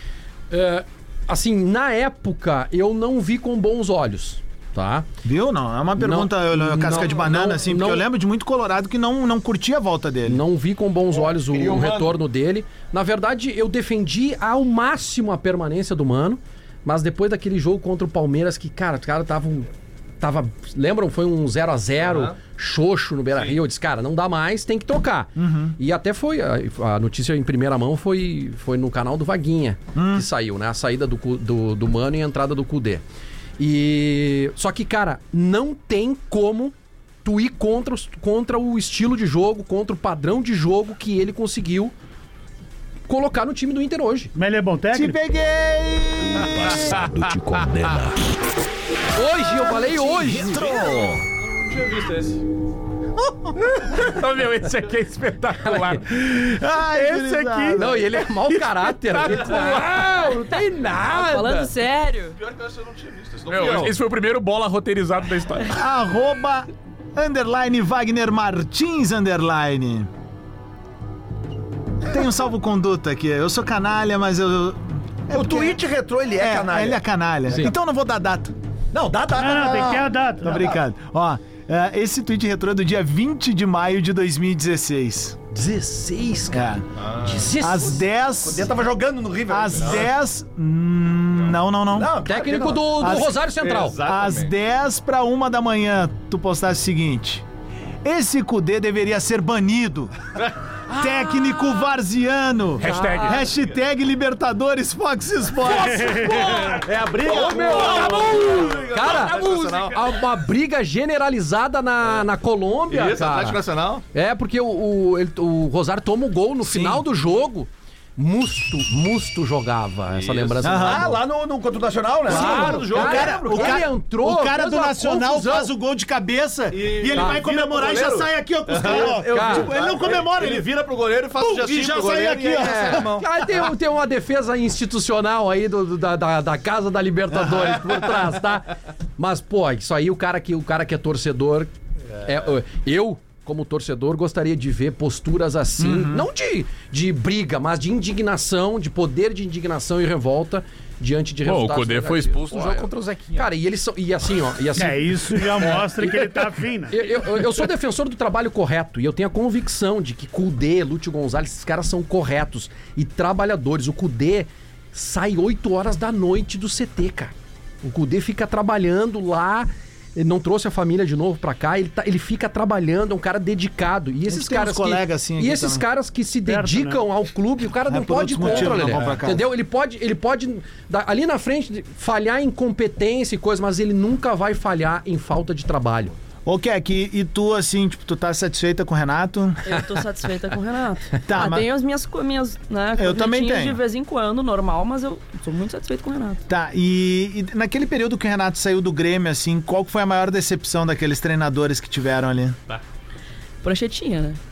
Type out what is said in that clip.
É, assim, na época, eu não vi com bons olhos, tá? Viu? Não, é uma pergunta Não, eu- casca não, de banana, não, assim, porque não. eu lembro de muito colorado que não, não curtia a volta dele. Não vi com bons olhos o, queria o o Mano. retorno dele. Na verdade, eu defendi ao máximo a permanência do Mano, mas depois daquele jogo contra o Palmeiras, que, cara, os caras tava, um- tava. Lembram? Foi um 0 a 0 xoxo no Beira Rio. Eu disse, cara, não dá mais, tem que trocar. Uhum. E até foi. A, a notícia em primeira mão foi, foi no canal do Vaguinha, Hum. que saiu, né? A saída do, Cu- do, do Mano e a entrada do Cudê. E. Só que, cara, não tem como tu ir contra, os- contra o estilo de jogo, contra o padrão de jogo que ele conseguiu colocar no time do Inter hoje. Mas ele é bom Te técnico? peguei! O passado te condena. Hoje, eu falei hoje. Ô, meu, esse aqui é espetacular. Ai, Esse aqui- Não, e ele é mau caráter. né? Uau, não tem nada. Falando sério. Pior que eu acho que eu não tinha visto. Isso não fui Meu, eu. esse foi o primeiro bola roteirizado da história. Arroba underline Wagner Martins underline. Tem um salvo-conduto aqui. Eu sou canalha, mas eu. É O porque- Twitch retrô, ele é, é, canalha. ele é canalha. Então eu não vou dar data. Não, dá, dá, Não, dá, não, dá, Ah, tem que ter dá. a data. Tô brincando. Ó, é, esse tweet retrô é do dia 20 de maio de 2016. 16, cara. É. 16. Às Ele 10. tava jogando no River. Às 10. hum, Não, não, não. tá Não, Técnico do, do As- Rosário Central. Às 10 para 1 da manhã, tu postaste o seguinte: Esse Cudê deveria ser banido. Técnico varziano. Hashtag. Hashtag Libertadores Fox Sports. É a briga. Tá Cara, é há uma briga generalizada na, na Colômbia, Isso, tá cara. Atlético Nacional. É, porque o, o, ele- o Rosário toma o gol no final do jogo. Musto, Musto jogava essa lembrança. Ah, lá no, no contra o Nacional, né? Claro, no cara, o cara entrou, o cara fez do uma Nacional confusão. faz o gol de cabeça e, ele Ah, vai vira comemorar e já sai aqui, ó, com os caras. ó. Cara, Tipo, ele não comemora, ele, Ele vira pro goleiro e faz Pum, o gestinho Uh, e já pro sai goleiro aqui, e ó. aí- Ah, tem, um- tem uma defesa institucional aí do- do- da, da, da Casa da Libertadores por trás, tá? Mas, pô, isso aí o cara que, o cara que é torcedor. é, ó, eu, como torcedor, gostaria de ver posturas assim, não de, de briga, mas de indignação, de poder de indignação e revolta diante de Pô, o resultados. Codê foi negativos. expulso no Pô, jogo eu- contra o Zequinha. Cara, e eles são. E assim, ó. E assim, É, isso já mostra que ele tá afim, né? eu, eu- eu sou defensor do trabalho correto e eu tenho a convicção de que Cudê, Lúcio Gonzalez, esses caras são corretos e trabalhadores. O Cudê sai 8 horas da noite do CT, cara. O Cudê fica trabalhando lá, ele não trouxe a família de novo pra cá, ele, tá- ele fica trabalhando, é um cara dedicado. E esses tem caras uns que, colega assim aqui E esses também. caras que se Perto, dedicam ao clube, o cara não É, por pode ir outros motivos contra, não Lelé. vão pra casa. Entendeu? Ele pode, ele pode da- ali na frente falhar em competência e coisa, mas ele nunca vai falhar em falta de trabalho. Ô, Keck, e, e tu, assim, tipo, tu tá satisfeita com o Renato? Eu tô satisfeita com o Renato. Tá, ah, mas- tenho as minhas, co- minhas né, Eu também cornetinhas tenho. de vez em quando, normal, mas eu sou muito satisfeito com o Renato. Tá, e, e naquele período que o Renato saiu do Grêmio, assim, qual que foi a maior decepção daqueles treinadores que tiveram ali? Pranchetinha, né?